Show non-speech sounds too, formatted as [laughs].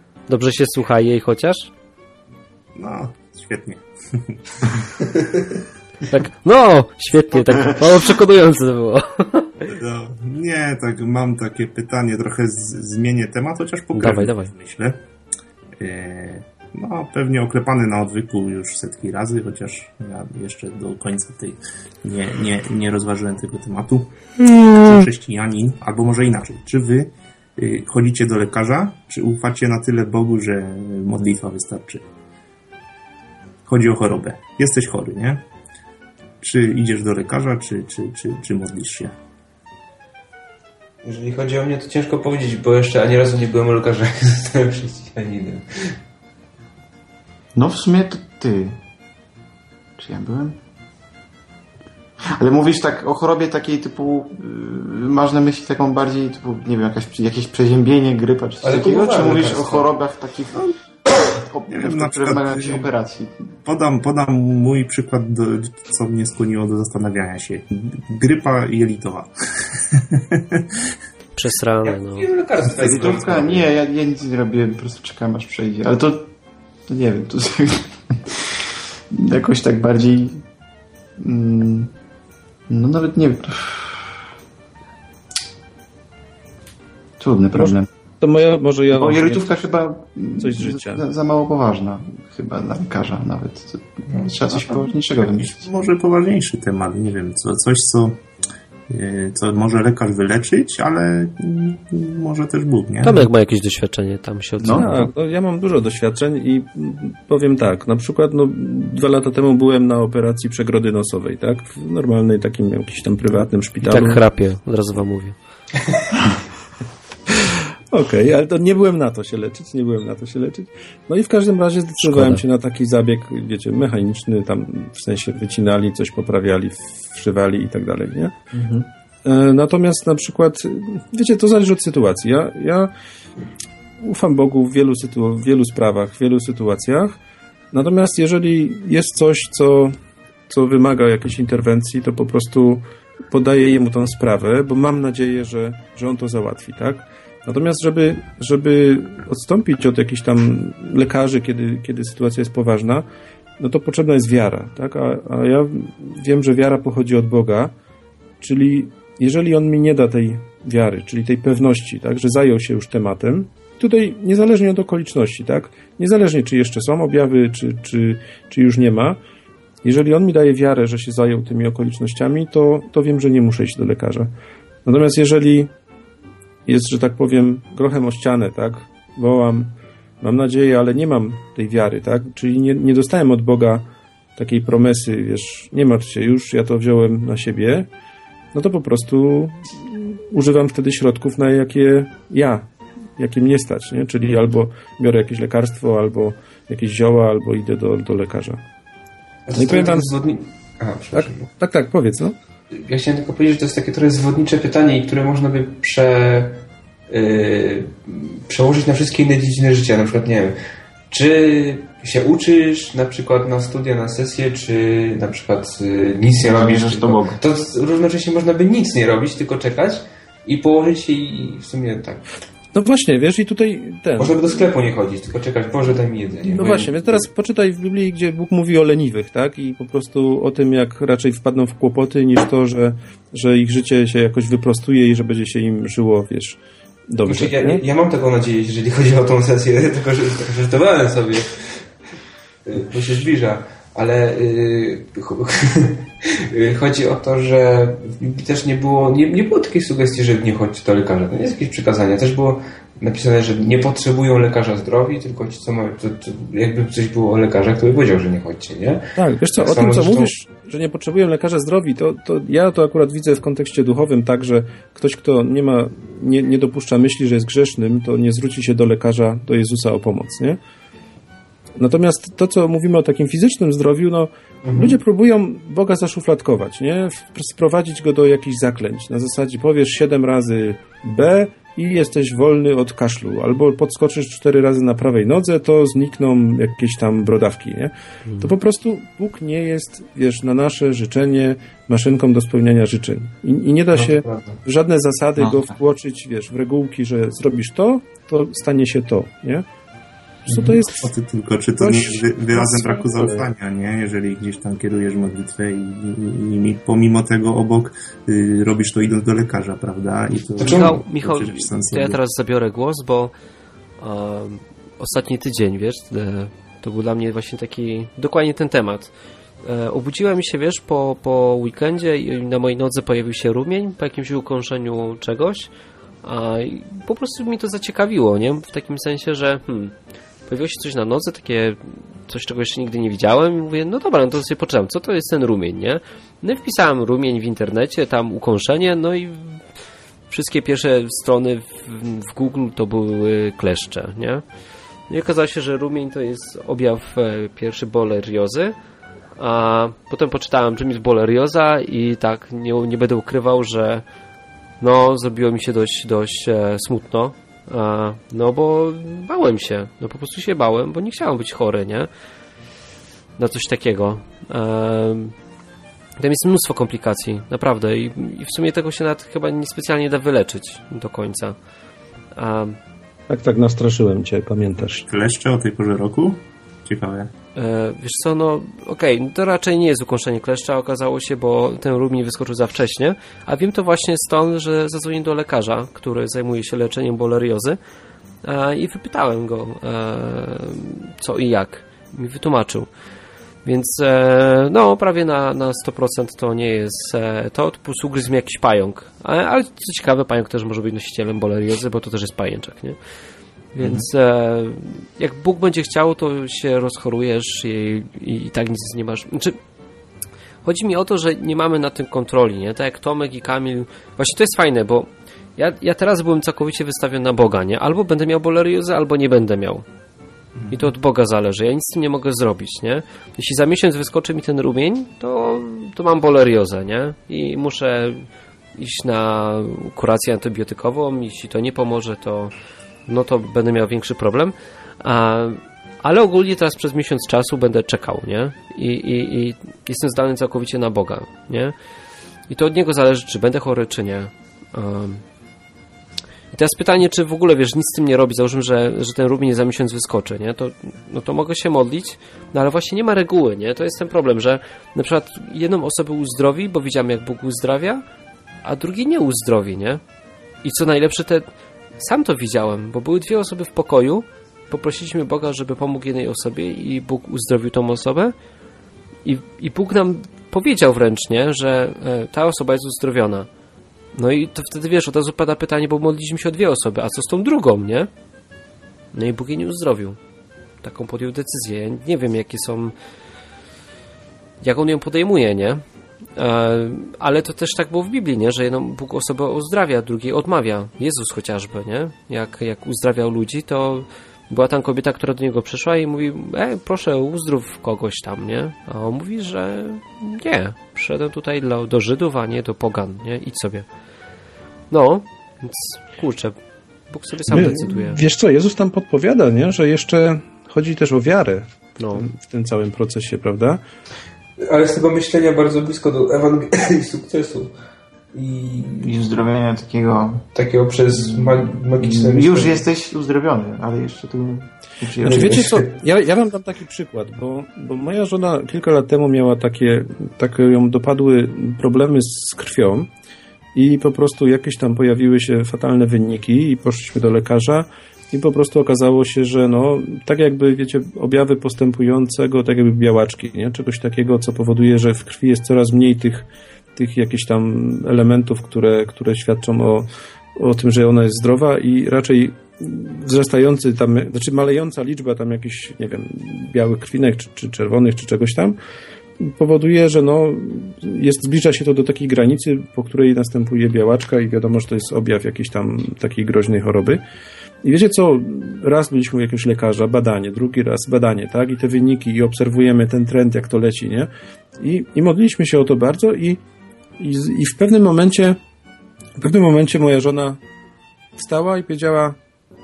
Dobrze się słucha jej chociaż? No, świetnie. [laughs] Tak, no, świetnie, tak mało przekonujące to było. No, nie, tak mam takie pytanie, trochę z, zmienię temat, chociaż pokrewnie Dawaj, dawaj. myślę. E, No, pewnie oklepany na odwyku już setki razy, chociaż ja jeszcze do końca tej nie, nie, nie rozważyłem tego tematu. Czy chrześcijanin, albo może inaczej, czy wy y, chodzicie do lekarza, czy ufacie na tyle Bogu, że modlitwa wystarczy? Chodzi o chorobę. Jesteś chory, nie? Czy idziesz do lekarza, czy, czy, czy, czy modlisz się? Jeżeli chodzi o mnie, to ciężko powiedzieć, bo jeszcze ani razu nie byłem jak [laughs] zostałem chrześcijaninem. No w sumie to ty. Czy ja byłem? Ale mówisz tak o chorobie takiej typu, yy, masz na myśli taką bardziej typu, nie wiem, jakaś, jakieś przeziębienie, grypa czy coś Ale takiego? Czy mówisz o chorobach takich, o, nie wiem, na przykład, wymagają jakiejś yy, operacji? Podam, podam mój przykład, do, co mnie skłoniło do zastanawiania się. Grypa jelitowa. Przesrane, no. Bardzo- Nie, ja, ja nic nie robiłem, po prostu czekałem aż przejdzie. Ale to, to nie wiem, to [laughs] jakoś tak bardziej mm, no nawet nie wiem. Trudny problem. To moja, może ja... Bo jelitówka chyba Coś z życia. Za, za mało poważna chyba dla lekarza nawet. To, trzeba coś poważniejszego wymyślić. Może poważniejszy temat, nie wiem, co, coś, co, co może lekarz wyleczyć, ale mm, może też Bóg, nie? Tomek ma jakieś doświadczenie, tam się No. odzywa. Tak, no, ja mam dużo doświadczeń i powiem tak, na przykład no, dwa lata temu byłem na operacji przegrody nosowej, tak? W normalnej takim jakimś tam prywatnym I szpitalu. tak chrapie, od razu wam mówię. [laughs] Okej, ale to nie byłem na to się leczyć, nie byłem na to się leczyć. No i w każdym razie zdecydowałem Szkoda. się na taki zabieg, wiecie, mechaniczny, tam w sensie wycinali, coś poprawiali, wszywali i tak dalej, nie? E, Natomiast na przykład, wiecie, to zależy od sytuacji. Ja, ja ufam Bogu w wielu, sytu- w wielu sprawach, w wielu sytuacjach. Natomiast jeżeli jest coś, co, co wymaga jakiejś interwencji, to po prostu podaję jemu tą sprawę, bo mam nadzieję, że, że on to załatwi, tak? Natomiast, żeby, żeby odstąpić od jakichś tam lekarzy, kiedy, kiedy sytuacja jest poważna, no to potrzebna jest wiara, tak? A, a ja wiem, że wiara pochodzi od Boga, czyli jeżeli on mi nie da tej wiary, czyli tej pewności, tak, że zajął się już tematem, tutaj niezależnie od okoliczności, tak, niezależnie czy jeszcze są objawy, czy, czy, czy już nie ma, jeżeli on mi daje wiarę, że się zajął tymi okolicznościami, to, to wiem, że nie muszę iść do lekarza. Natomiast jeżeli jest, że tak powiem, grochem o ścianę, tak, wołam, mam nadzieję, ale nie mam tej wiary, tak, czyli nie, nie dostałem od Boga takiej promesy, wiesz, nie martw się już, ja to wziąłem na siebie, no to po prostu używam wtedy środków, na jakie ja, jakie mnie stać, nie? Czyli albo biorę jakieś lekarstwo, albo jakieś zioła, albo idę do, do lekarza. No i wam- zwodni... Aha, przepraszam. Tak, tak, powiedz, no. Ja chciałem tylko powiedzieć, że to jest takie trochę zwodnicze pytanie, i które można by prze, yy, przełożyć na wszystkie inne dziedziny życia. Na przykład, nie wiem, czy się uczysz na przykład na studia, na sesję, czy na przykład yy, nic nie robisz. Do Boga. To równocześnie można by nic nie robić, tylko czekać i położyć się i w sumie tak. No właśnie, wiesz, i tutaj ten... Można by do sklepu nie chodzić, tylko czekać, Boże daj mi jedzenie. No właśnie, więc teraz poczytaj w Biblii, gdzie Bóg mówi o leniwych, tak? I po prostu o tym, jak raczej wpadną w kłopoty, niż to, że, że ich życie się jakoś wyprostuje i że będzie się im żyło, wiesz, dobrze. Znaczy, ja, nie? ja, mam taką nadzieję, jeżeli chodzi o tą sesję, [laughs] tylko że żartowałem sobie, y, bo się zbliża, ale y, ch- y, [laughs] chodzi o to, że w Biblii też nie było, nie, nie było takiej sugestii, że nie chodź do lekarza. To nie jest jakieś przykazanie. Też było napisane, że nie potrzebują lekarza zdrowi, tylko ci, co to, to jakby coś było o lekarzach, to by powiedział, że nie chodźcie, nie? Tak, wiesz co, Tak o tym, co mówisz, że nie potrzebują lekarza zdrowi, to, to ja to akurat widzę w kontekście duchowym tak, że ktoś, kto nie ma, nie, nie dopuszcza myśli, że jest grzesznym, to nie zwróci się do lekarza, do Jezusa o pomoc, nie? Natomiast to, co mówimy o takim fizycznym zdrowiu, no, ludzie próbują Boga zaszufladkować, nie? Sprowadzić go do jakichś zaklęć. Na zasadzie powiesz siedem razy B i jesteś wolny od kaszlu. Albo podskoczysz cztery razy na prawej nodze, to znikną jakieś tam brodawki, nie? To po prostu Bóg nie jest, wiesz, na nasze życzenie maszynką do spełniania życzeń. I, i nie da No, się w żadne zasady No, go tak. wtłoczyć, wiesz, w regułki, że zrobisz to, to stanie się to, nie? Co to jest... O ty tylko, czy to nie jest wy- wyrazem braku zaufania, nie? Jeżeli gdzieś tam kierujesz modlitwę i, i, i mi- pomimo tego obok y, robisz to idąc do lekarza, prawda? I to, To Michał, to Michał to ja teraz zabiorę głos, bo um, ostatni tydzień, wiesz, e, To był dla mnie właśnie taki, dokładnie ten temat. E, obudziłem się, wiesz, po, po weekendzie i na mojej nodze pojawił się rumień po jakimś ukąszeniu czegoś, a i po prostu mi to zaciekawiło, nie? W takim sensie, że hmm, pojawiło się coś na nodze, takie coś, czego jeszcze nigdy nie widziałem i mówię, no dobra, no to sobie poczytam, co to jest ten rumień, nie? No i wpisałem rumień w internecie, tam ukąszenie, no i wszystkie pierwsze strony w, w Google to były kleszcze, nie? No i okazało się, że rumień to jest objaw e, pierwszy boleriozy, a potem poczytałem, czym jest bolerioza i tak nie, nie będę ukrywał, że no zrobiło mi się dość, dość e, smutno, no bo bałem się, no po prostu się bałem, bo nie chciałem być chory, nie? Na coś takiego. Tam jest mnóstwo komplikacji, naprawdę. I, I, w sumie tego się nawet chyba niespecjalnie da wyleczyć do końca. A, Tak, tak, nastraszyłem cię, pamiętasz. Kleszcze o tej porze roku? Ciekawe. e, wiesz co, no okej, no to raczej nie jest ukończenie kleszcza, okazało się, bo ten rumień wyskoczył za wcześnie, a wiem to właśnie stąd, że zadzwoniłem do lekarza, który zajmuje się leczeniem boleriozy e, i wypytałem go e, co i jak. Mi wytłumaczył. Więc no, prawie na, na 100% to nie jest to, po prostu mi jakiś pająk. Ale, ale co ciekawe, pająk też może być nosicielem boleriozy, bo to też jest pajęczek, nie? Więc e, jak Bóg będzie chciał, to się rozchorujesz i, i, i tak nic nie masz. Znaczy, chodzi mi o to, że nie mamy na tym kontroli, nie? Tak jak Tomek i Kamil. Właśnie to jest fajne, bo ja, ja teraz byłem całkowicie wystawiony na Boga, nie? Albo będę miał boleriozę, albo nie będę miał. I to od Boga zależy. Ja nic z tym nie mogę zrobić, nie? Jeśli za miesiąc wyskoczy mi ten rumień, to, to mam boleriozę, nie? I muszę iść na kurację antybiotykową. Jeśli to nie pomoże, to no to będę miał większy problem. A, ale ogólnie teraz przez miesiąc czasu będę czekał, nie? I, i, i jestem zdany całkowicie na Boga, nie? I to od Niego zależy, czy będę chory, czy nie. Um, i teraz pytanie, czy w ogóle, wiesz, nic z tym nie robi, załóżmy, że, że ten rumień za miesiąc wyskoczy, nie? To, no to mogę się modlić, no ale właśnie nie ma reguły, nie? To jest ten problem, że na przykład jedną osobę uzdrowi, bo widziałem, jak Bóg uzdrawia, a drugi nie uzdrowi, nie? I co najlepsze, te... sam to widziałem, bo były dwie osoby w pokoju, poprosiliśmy Boga, żeby pomógł jednej osobie i Bóg uzdrowił tą osobę i, i Bóg nam powiedział wręcz, nie? Że e, ta osoba jest uzdrowiona. No i to wtedy wiesz, od razu pada pytanie, bo modliliśmy się o dwie osoby, a co z tą drugą, nie? No i Bóg jej nie uzdrowił. Taką podjął decyzję. Ja nie wiem, jakie są. Jak on ją podejmuje, nie? E, ale to też tak było w Biblii, nie? Że jedną Bóg osobę uzdrawia, drugiej odmawia. Jezus chociażby, nie? Jak, jak uzdrawiał ludzi, to była tam kobieta, która do niego przyszła i mówi, e, proszę uzdrów kogoś tam, nie? A on mówi, że nie, przyszedłem tutaj do, do Żydów, a nie do pogan, nie? Idź sobie. No, więc kurczę, Bóg sobie sam My- decyduje. Wiesz co, Jezus tam podpowiada, nie? że jeszcze chodzi też o wiarę No. w tym całym procesie, prawda? Ale z tego myślenia bardzo blisko do Ewangelii sukcesu. I I uzdrowienia takiego... takiego przez ma- magiczne Już myślenie. jesteś uzdrowiony, ale jeszcze tu nie Znaczy, wiecie co, ja, ja wam dam taki przykład, bo, bo moja żona kilka lat temu miała takie, takie ją dopadły problemy z krwią i po prostu jakieś tam pojawiły się fatalne wyniki i poszliśmy do lekarza i po prostu okazało się, że no, tak jakby, wiecie, objawy postępującego, tak jakby białaczki, nie? Czegoś takiego, co powoduje, że w krwi jest coraz mniej tych, tych jakichś tam elementów, które, które świadczą o, o tym, że ona jest zdrowa i raczej wzrastający tam, znaczy malejąca liczba tam jakichś, nie wiem, białych krwinek, czy, czy czerwonych, czy czegoś tam, powoduje, że no, jest, zbliża się to do takiej granicy, po której następuje białaczka i wiadomo, że to jest objaw jakiejś tam takiej groźnej choroby. I wiecie co, raz byliśmy u jakiegoś lekarza, badanie, drugi raz badanie, tak, i te wyniki, i obserwujemy ten trend, jak to leci, nie? I, i modliliśmy się o to bardzo i, i, i w pewnym momencie, w pewnym momencie moja żona wstała i powiedziała,